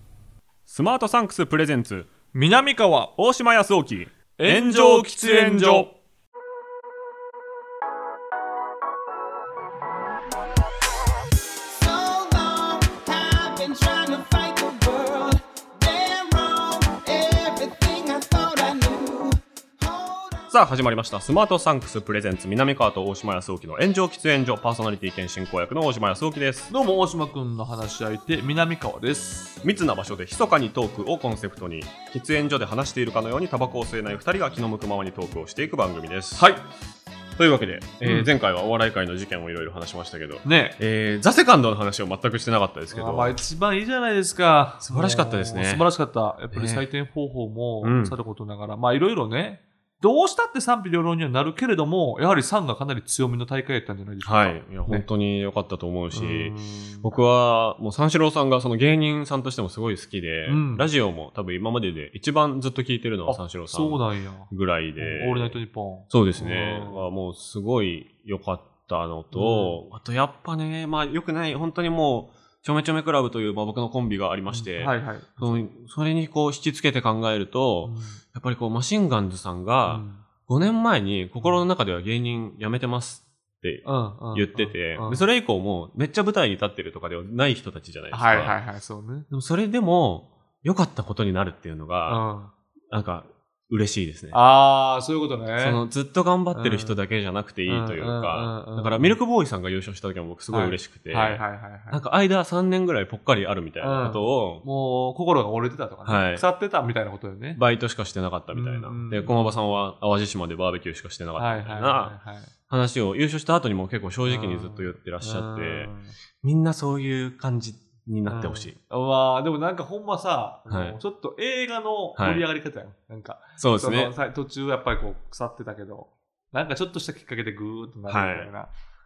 スマートサンクスプレゼンツ、う。南川、大島康沖、炎上喫煙所。 So long, I've been trying to fight the world. Damn wrong, everything I thought I knew. Hold on. さあ始まりました。スマートサンクスプレゼンツ、南川と大島康沖の炎上喫煙所、パーソナリティ兼進行役の大島康沖です。どうも、大島くんの話し相手、南川です。密な場所で密かにトークをコンセプトに、喫煙所で話しているかのようにタバコを吸えない2人が気の向くままにトークをしていく番組です。はい。というわけで、えーうん前回はお笑い界の事件をいろいろ話しましたけど、ねえ。えーザ・セカンドの話を全くしてなかったですけあまあ、ど、一番いいじゃないですか。素晴らしかったですねもう素晴らしかった。やっぱりね採点方法うんもさることながら、まあいろいろね、どうしたって賛否両論にはなるけれども、やはり3がかなり強みの大会やったんじゃないでしょうか。はい。いや、本当に良かったと思うし、うん。僕はもう三四郎さんがその芸人さんとしてもすごい好きで、うんラジオも多分今までで一番ずっと聞いてるのはあ三四郎さそうんなんや。ぐらいで、オールナイトニッポン。そうですね、うんはもうすごい良かったのと、あとやっぱね、まあ良くない、本当にもう、ちょめちょめクラブという、まあ、僕のコンビがありまして、はいはい。そのそれにこう引きつけて考えると、うんやっぱりこうマシンガンズさんが5年前に心の中では芸人辞めてますってうんうん言ってて、うんでそれ以降もめっちゃ舞台に立ってるとかではない人たちじゃないですか。はいはいはい、そうね。でもそれでも良かったことになるっていうのうが、ん。なんか嬉しいですね。ああ、そういうことね。そのずっと頑張ってる人だけじゃなくていいといううんうんかうんう、んだからミルクボーイさんが優勝した時も僕すごい嬉しくて、はいはいはいはい。なんか間3年ぐらいぽっかりあるみたいなことを、もう心が折れてたとかね、はい腐ってたみたいなことだよね。バイトしかしてなかったみたいな。うんうんで、駒場さんは淡路島でバーベキューしかしてなかったみたいなはいはい。話を優勝した後にも結構正直にずっと言ってらっしゃってう、んみんなそういう感じになってほしい。。うんうわあでもなんかほんまさ、はいあのちょっと映画の盛り上がり方やん。なんか、そうですねの。さ途中やっぱりこう腐ってたけど、なんかちょっとしたきっかけでぐーっとなるみたいな。